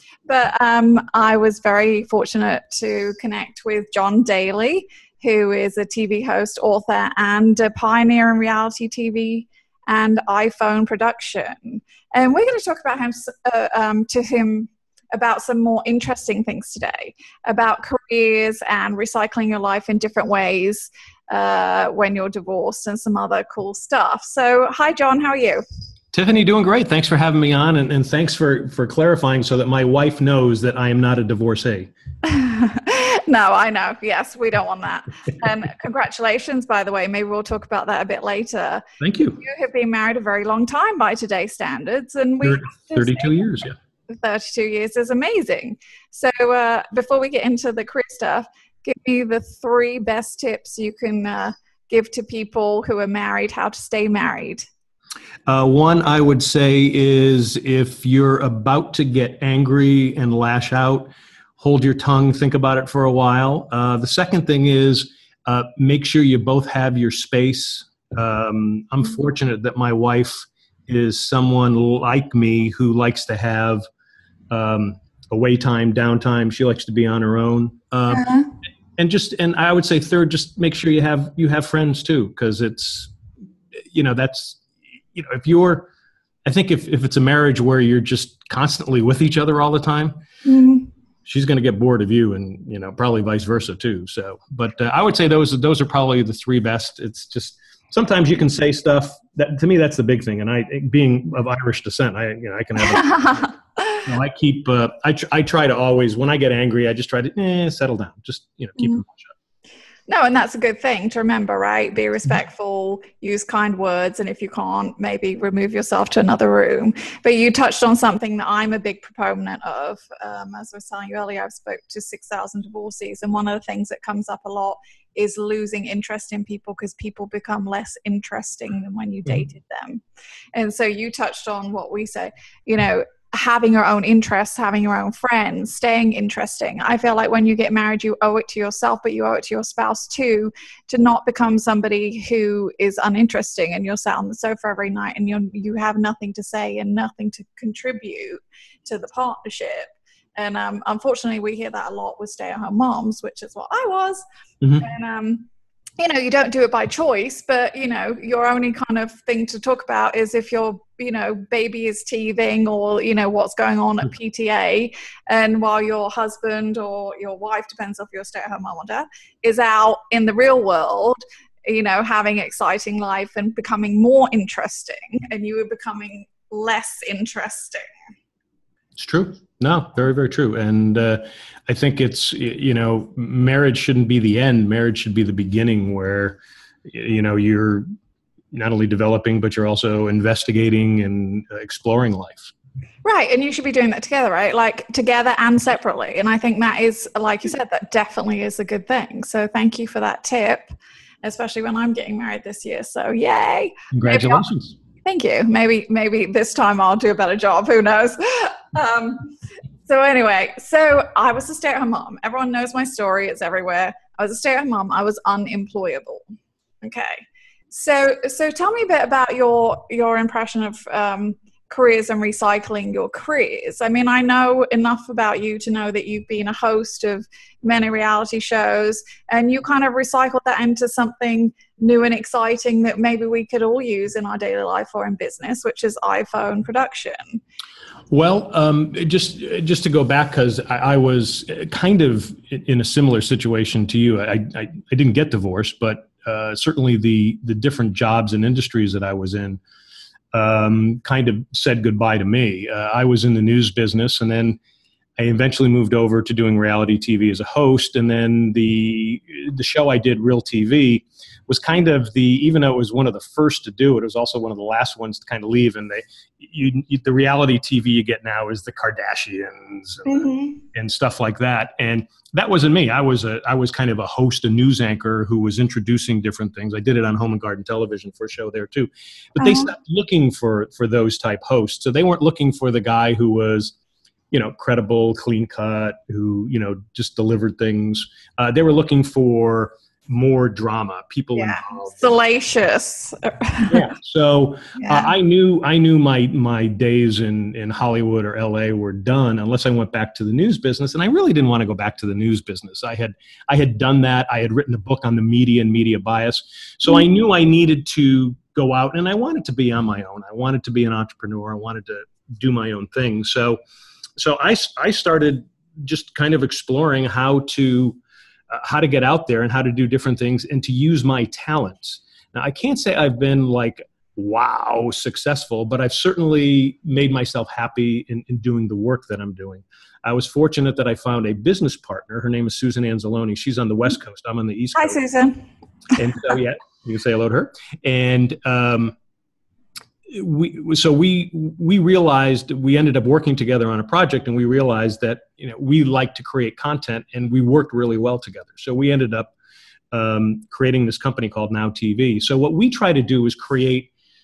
But um, I was very fortunate to connect with John Daly, who is a TV host, author, and a pioneer in reality TV and iPhone production. And we're going to talk about him uh, um, to him about some more interesting things today about careers and recycling your life in different ways uh, when you're divorced and some other cool stuff. So, hi, John, how are you? Tiffany, doing great. Thanks for having me on, and, and thanks for for clarifying so that my wife knows that I am not a divorcee. no, I know. Yes, we don't want that. And congratulations, by the way. Maybe we'll talk about that a bit later. Thank you. You have been married a very long time by today's standards, and we 32 years. Yeah. 32 years is amazing. So, uh, before we get into the career stuff, give me the three best tips you can uh, give to people who are married how to stay married. Uh, one I would say is if you're about to get angry and lash out, hold your tongue, think about it for a while. Uh, the second thing is uh, make sure you both have your space. Um, I'm fortunate that my wife is someone like me who likes to have um, away time, downtime. She likes to be on her own. Uh, uh-huh. And just and I would say third, just make sure you have you have friends too, because it's you know that's you know if you're I think if if it's a marriage where you're just constantly with each other all the time. Mm-hmm. She's going to get bored of you, and you know probably vice versa too. So, but uh, I would say those those are probably the three best. It's just sometimes you can say stuff that to me that's the big thing. And I, being of Irish descent, I you know I can have. you know, I keep. Uh, I tr- I try to always when I get angry, I just try to eh, settle down. Just you know, keep mm-hmm. shut. No, and that's a good thing to remember, right? Be respectful, use kind words, and if you can't, maybe remove yourself to another room. But you touched on something that I'm a big proponent of. Um, as I was telling you earlier, I've spoke to 6,000 divorcees, and one of the things that comes up a lot is losing interest in people because people become less interesting than when you mm-hmm. dated them. And so you touched on what we say, you know, having your own interests, having your own friends, staying interesting. I feel like when you get married, you owe it to yourself, but you owe it to your spouse too, to not become somebody who is uninteresting and you're sat on the sofa every night and you you have nothing to say and nothing to contribute to the partnership. And um, unfortunately, we hear that a lot with stay-at-home moms, which is what I was. Mm-hmm. And um, you know, you don't do it by choice, but you know, your only kind of thing to talk about is if your you know baby is teething or you know what's going on at mm-hmm. PTA, and while your husband or your wife depends if you're a stay-at-home mom or dad is out in the real world, you know, having exciting life and becoming more interesting, and you are becoming less interesting. It's true. No, very, very true. And uh, I think it's, you know, marriage shouldn't be the end. Marriage should be the beginning where, you know, you're not only developing, but you're also investigating and exploring life. Right. And you should be doing that together, right? Like together and separately. And I think that is, like you said, that definitely is a good thing. So thank you for that tip, especially when I'm getting married this year. So yay. Congratulations. Thank you. Maybe maybe this time I'll do a better job. Who knows? Um, so anyway, so I was a stay-at-home mom. Everyone knows my story. It's everywhere. I was a stay-at-home mom. I was unemployable. Okay. So so tell me a bit about your your impression of um, careers and recycling your careers. I mean, I know enough about you to know that you've been a host of many reality shows and you kind of recycled that into something new and exciting that maybe we could all use in our daily life or in business, which is iPhone production. Well, um, just just to go back because I, I, was kind of in a similar situation to you. I, I, I didn't get divorced, but uh, certainly the the different jobs and industries that I was in um, kind of said goodbye to me. Uh, I was in the news business, and then I eventually moved over to doing reality TV as a host, and then the the show I did, Real TV, was kind of the even though it was one of the first to do it, it was also one of the last ones to kind of leave. And they, you, you the reality TV you get now is the Kardashians and, mm-hmm. and stuff like that. And that wasn't me. I was a I was kind of a host, a news anchor who was introducing different things. I did it on Home and Garden Television for a show there too. But uh-huh. they stopped looking for for those type hosts. So they weren't looking for the guy who was you know, credible, clean cut, who you know just delivered things. Uh, they were looking for more drama, people Yeah. involved. Salacious. yeah. So uh, I knew I knew my my days in in Hollywood or LA were done unless I went back to the news business, and I really didn't want to go back to the news business. I had I had done that. I had written a book on the media and media bias, so I knew I needed to go out and I wanted to be on my own. I wanted to be an entrepreneur. I wanted to do my own thing. So so I I started just kind of exploring how to uh, how to get out there and how to do different things and to use my talents. Now, I can't say I've been like, wow, successful, but I've certainly made myself happy in, in doing the work that I'm doing. I was fortunate that I found a business partner. Her name is Susan Anzalone. She's on the West Coast. I'm on the East Hi, Susan. And so, yeah, you can say hello to her. And um, we, so we, we realized we ended up working together on a project and we realized that, you know, we like to create content and we worked really well together. So we ended up um, creating this company called Now TV. So what we try to do is create